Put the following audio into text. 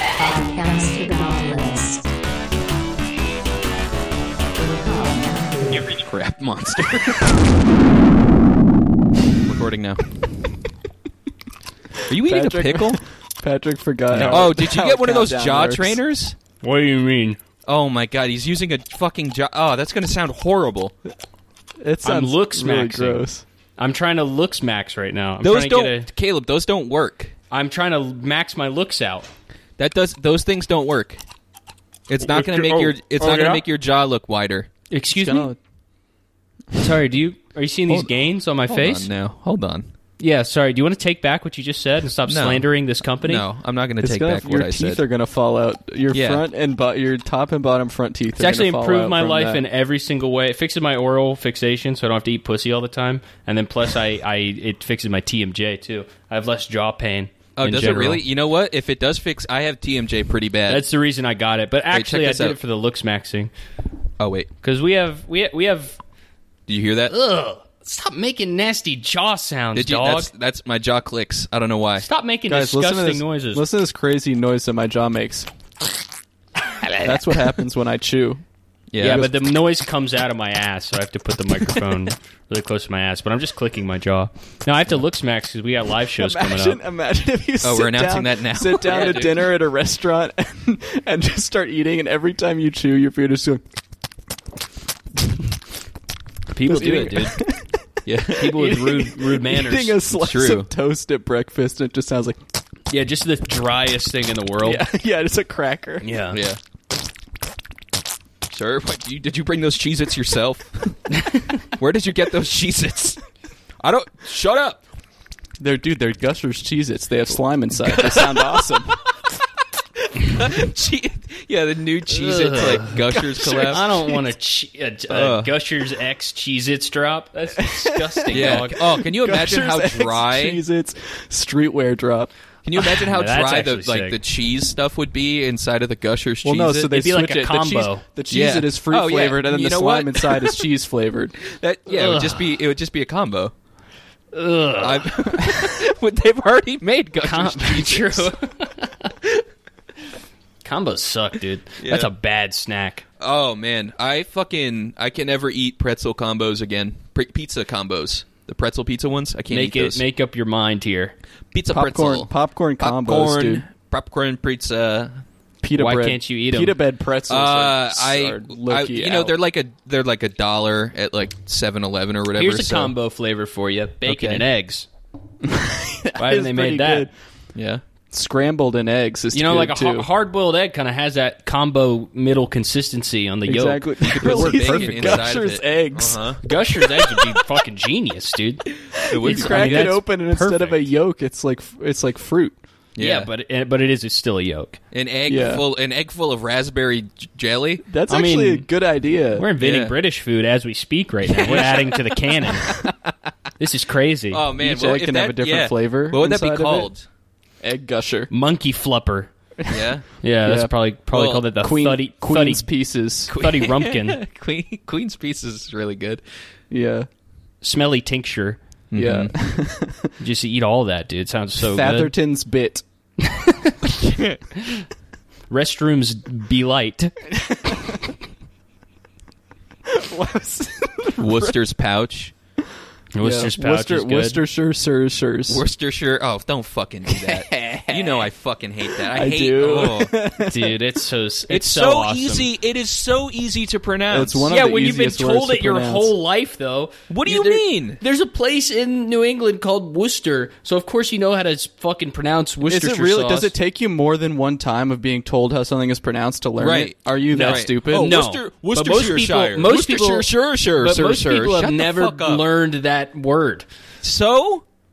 Podcast to the Nautilus. Every crap monster. Recording now. Are you eating Patrick- a pickle? Patrick forgot. how- Oh, did you how get one of those countdown jaw works. trainers? What do you mean? Oh my god, he's using a fucking jaw. Oh, that's gonna sound horrible. It sounds look really smaxing. gross. I'm trying to looks max right now. I'm Those trying to don't, get a, Caleb. Those don't work. I'm trying to max my looks out. That does. Those things don't work. It's not gonna make Oh, your. It's oh, not gonna yeah? make your jaw look wider. Excuse Gonna- me. Sorry. Do you are you seeing these Hold- gains on my Hold face? on now. Hold on. Yeah. Sorry. Do you want to take back what you just said and stop No. slandering this company? No, I'm not gonna it's take gonna, back your what I teeth said. are gonna fall out. Your Yeah. front and bo- your top and bottom front teeth. It's actually improved my life in every single way. It fixes my oral fixation, so I don't have to eat pussy all the time. And then plus, I, I it fixes my TMJ too. I have less jaw pain. oh, in does general. it really? You know what? If it does fix, I have TMJ pretty bad. That's the reason I got it. But check actually, I this did out. it for the looks maxing oh wait, because we have we we have do you hear that? Ugh. Stop making nasty jaw sounds, Did you? dog. That's, that's my jaw clicks. I don't know why. Stop making Guys, listen disgusting to this, noises. Listen to this crazy noise that my jaw makes. That's what happens when I chew. Yeah, yeah, but the noise comes out of my ass, so I have to put the microphone really close to my ass. But I'm just clicking my jaw. Now I have to look smacks because we got live shows Imagine, coming up. imagine if you Oh, sit we're announcing down, that now. sit down Yeah, to dude. dinner at a restaurant and, and just start eating, and every time you chew, your food is going. People Just do it, eating- dude. yeah. People with rude, rude Eating a manners. slice True. of toast at breakfast, and it just sounds like Yeah, just the driest thing in the world. yeah, yeah, it's a cracker. Yeah. yeah. Sir, what, you, did you bring those Cheez-Its yourself? Where did you get those Cheez-Its? I don't. Shut up. They're dude, they're Gushers Cheez-Its. They have slime inside. They sound awesome. Che- yeah, the new Cheez-Its Ugh. like Gushers collab. I don't want a, che- a, a Ugh. Gushers X Cheez Its drop. That's disgusting, Yeah. dog. Oh, can you imagine Gushers X how dry? Cheez-Its streetwear drop. Can you imagine how Yeah, that's dry the actually like sick. the cheese stuff would be inside of the Gushers Well, Cheez-It? no, so they It'd be like switch a it. The combo. cheese, the cheese Yeah. it is fruit Oh, yeah. flavored, and then You the know what? slime inside is cheese flavored. that yeah, it would just be it would just be a combo. I- But they've already made Gushers Com- Cheez-Its. True. Combos suck, dude. That's a bad snack. Oh man, I fucking I can never eat pretzel combos again. P- pizza combos, the pretzel pizza ones. I can't Make eat it those. make up your mind here. pizza Popcorn, pretzel, popcorn combos, popcorn, dude. popcorn pizza. Pita Why bread. can't you eat 'em? Pita bread pretzels? Uh, are, I, are I, low-key you know, out. they're like a they're like a dollar at like 7-Eleven or whatever. Here's a so- combo flavor for you: bacon Okay. and eggs. Why is didn't they pretty made that? good. Yeah, scrambled and eggs. Is You know, good like a too. hard boiled egg kind of has that combo middle consistency on the exactly. yolk. You could Put really bacon perfect inside of Gushers it. eggs. Uh-huh. Gushers eggs would be fucking genius, dude. It would You be- cra- crack mean, it that's open, and instead of a perfect. yolk, it's like it's like fruit. yeah, Yeah, but but it, but it is it's still a yolk. an egg Yeah. full an egg full of raspberry j- jelly. That's I actually a mean, good idea. We're inventing Yeah. British food as we speak right now. We're adding to the canon. This is crazy. Oh man, Each well, egg if can that, have a different yeah. flavor What would that inside be of it. called? egg gusher. Monkey flupper. Yeah, Yeah, Yeah. that's probably probably Well, called it the Queen, thuddy Queen's thuddy, pieces. thuddy rumpkin, Queen, Queen's piece is really good. Yeah. smelly tincture. Yeah. You Just eat all that, dude. Sounds Mm-hmm. so good. Atherton's bit. Restrooms be light. Worcester's pouch. Worcester's Yeah. pouch Worcester, is good. Worcestershire, sir, sirs. Worcestershire. Oh, don't fucking do that. you know I fucking hate that. I, I hate. do. oh. It's, dude. It's so it's, so, so awesome. easy. It is so easy to pronounce. It's one of Yeah, the when you've been easiest words told to it your pronounce. whole life, though. What do you- you there- mean? There's a place in New England called Worcester, so of course you know how to s- fucking pronounce Is Worcestershire it really? sauce. Does it take you more than one time of being told how something is pronounced to learn Right. it? Are you that Right. stupid? Oh, no, Worcester- But Worcestershire. Most people, most people, Worcestershire, sure, but sure, most sure. people Shut have the never fuck up. learned that word. so